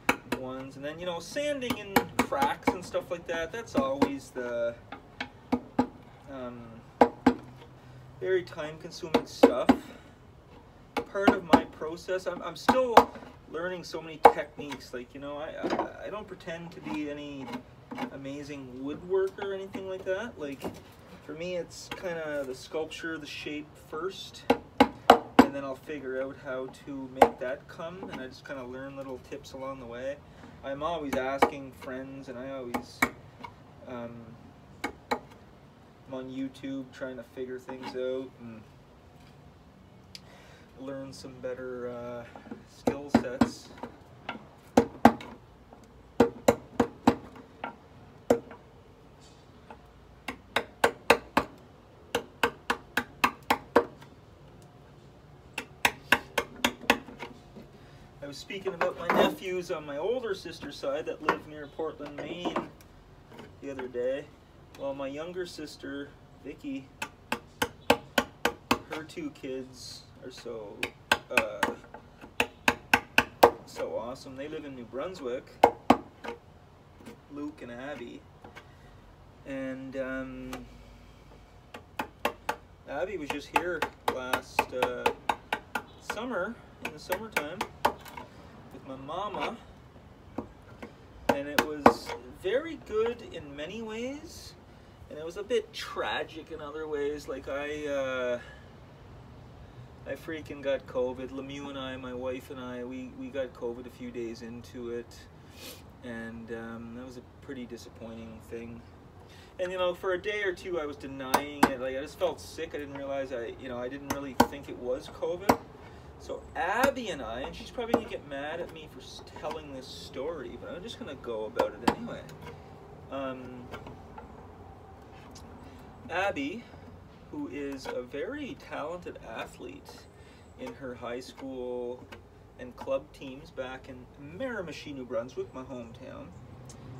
ones. And then you know sanding and cracks and stuff like that that's always the um, very time consuming stuff. Part of my process I'm, I'm still learning so many techniques. Like you know I, I, I don't pretend to be any amazing woodworker or anything like that. Like for me, it's kind of the sculpture, the shape first, and then I'll figure out how to make that come. And I just kind of learn little tips along the way. I'm always asking friends, and I always um, I'm on YouTube trying to figure things out and learn some better uh, skill sets. Was speaking about my nephews on my older sister's side that live near Portland, Maine the other day. Well, my younger sister, Vicky, her two kids are so uh, so awesome. They live in New Brunswick, Luke and Abby, and um, Abby was just here last uh, summer in the summertime with my mama, and it was very good in many ways, and it was a bit tragic in other ways. Like I, uh, I freaking got COVID. Lemieux and I, my wife and I, we we got COVID a few days into it, and um, that was a pretty disappointing thing. and you know, for a day or two, I was denying it. Like I just felt sick. I didn't realize I, you know, I didn't really think it was COVID. So Abby and I, and she's probably gonna get mad at me for telling this story, but I'm just gonna go about it anyway. Um, Abby, who is a very talented athlete in her high school and club teams back in Miramichi, New Brunswick, my hometown.